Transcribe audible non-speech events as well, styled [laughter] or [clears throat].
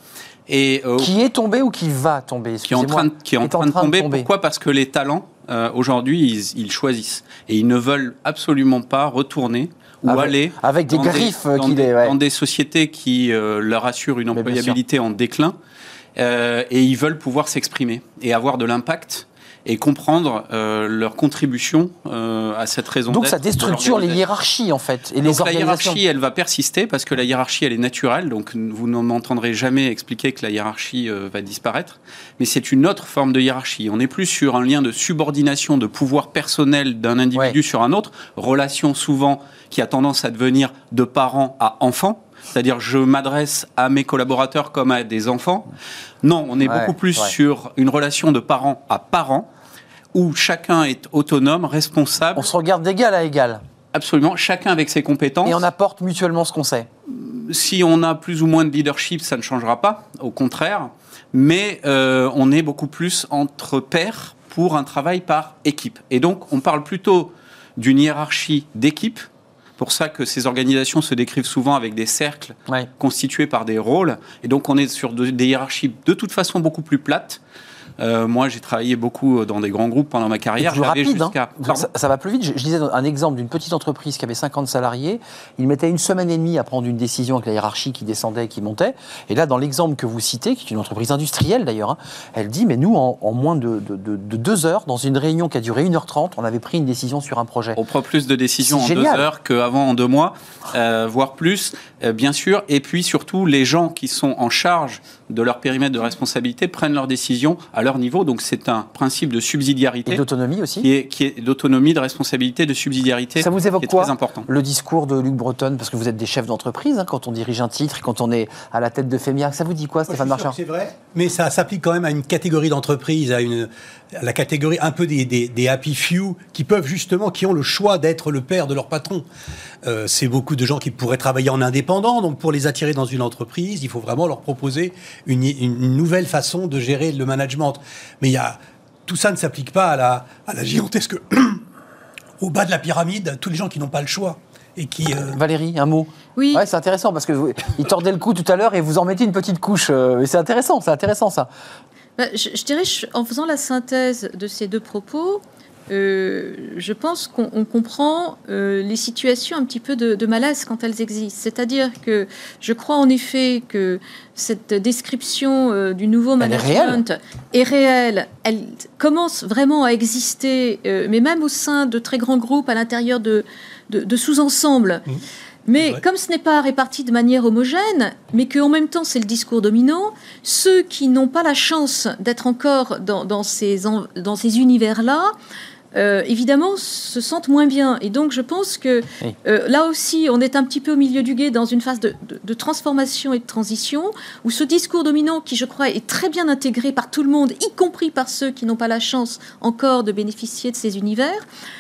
Et euh, Qui est tombé ou qui va tomber qui est en train de, qui est en train de tomber. Pourquoi? Parce que les talents, euh, aujourd'hui, ils, ils choisissent. Et ils ne veulent absolument pas retourner ou Avec- aller avec des dans griffes dans des, ouais. dans des sociétés qui euh, leur assurent une employabilité en déclin. Euh, et ils veulent pouvoir s'exprimer et avoir de l'impact et comprendre euh, leur contribution euh, à cette raison Donc ça déstructure les hiérarchies en fait et les Donc la organisations. hiérarchie, elle va persister parce que la hiérarchie, elle est naturelle. Donc vous ne m'entendrez jamais expliquer que la hiérarchie euh, va disparaître. Mais c'est une autre forme de hiérarchie. On n'est plus sur un lien de subordination, de pouvoir personnel d'un individu Ouais. sur un autre. Relation souvent qui a tendance à devenir de parent à enfant. C'est-à-dire, je m'adresse à mes collaborateurs comme à des enfants. Non, on est Ouais, beaucoup plus ouais. sur une relation de parent à parent, où chacun est autonome, responsable, On se regarde d'égal à égal absolument, chacun avec ses compétences et on apporte mutuellement ce qu'on sait. si on a plus ou moins de leadership, ça ne changera pas, au contraire. Mais euh, on est beaucoup plus entre pairs pour un travail par équipe. Et donc, on parle plutôt d'une hiérarchie d'équipe. Pour ça que ces organisations se décrivent souvent avec des cercles Ouais. constitués par des rôles. Et donc, on est sur de- des hiérarchies de toute façon beaucoup plus plates. Euh, moi, j'ai travaillé beaucoup dans des grands groupes pendant ma Et carrière. plus rapide, hein. ça, ça va plus vite. Je, je disais un exemple d'une petite entreprise qui avait 50 salariés. Il mettait une semaine et demie à prendre une décision avec la hiérarchie qui descendait, qui montait. Et là, dans l'exemple que vous citez, qui est une entreprise industrielle d'ailleurs, hein, elle dit mais nous, en, en moins de, de- de- de deux heures, dans une réunion qui a duré 1h30, on avait pris une décision sur un projet. On prend plus de décisions en C'est deux génial. heures qu'avant en deux mois, euh, voire plus, euh, bien sûr. Et puis surtout, les gens qui sont en charge de leur périmètre de responsabilité prennent leurs décisions à leur niveau. Donc c'est un principe de Et subsidiarité d'autonomie aussi. qui est, qui est d'autonomie, de responsabilité, de subsidiarité. Ça vous évoque qui est quoi très important. Le discours de Luc Breton, parce que vous êtes des chefs d'entreprise, hein, quand on dirige un titre, quand on est à la tête de Fémiac, ça vous dit quoi, Stéphane Marchand C'est vrai, mais ça s'applique quand même à une catégorie d'entreprises, à une à la catégorie un peu des, des, des happy few qui peuvent justement, qui ont le choix d'être le père de leur patron. Euh, c'est beaucoup de gens qui pourraient travailler en indépendant, donc pour les attirer dans une entreprise, il faut vraiment leur proposer une, une nouvelle façon de gérer le management. Mais il y a tout ça ne s'applique pas à la, à la gigantesque [clears throat] au bas de la pyramide, tous les gens qui n'ont pas le choix et qui euh, Valérie, un mot Oui. Ouais, c'est intéressant parce que vous, il tordait le cou tout à l'heure et vous en mettez une petite couche. euh, et c'est intéressant, c'est intéressant ça. Bah, je, je dirais, je- en faisant la synthèse de ces deux propos, euh, je pense qu'on on comprend euh, les situations un petit peu de, de malaise quand elles existent. C'est-à-dire que je crois en effet que cette description euh, du nouveau Elle est management est réelle. Elle commence vraiment à exister, mais même au sein de très grands groupes, à l'intérieur de, de, de sous-ensembles. C'est Mais comme ce n'est pas réparti de manière homogène, mais qu'en même temps c'est le discours dominant, ceux qui n'ont pas la chance d'être encore dans, dans ces, en- dans ces univers-là, euh, évidemment, se sentent moins bien. Et donc, je pense que euh, là aussi, on est un petit peu au milieu du guet dans une phase de, de- de transformation et de transition, où ce discours dominant, qui je crois est très bien intégré par tout le monde, y compris par ceux qui n'ont pas la chance encore de bénéficier de ces univers,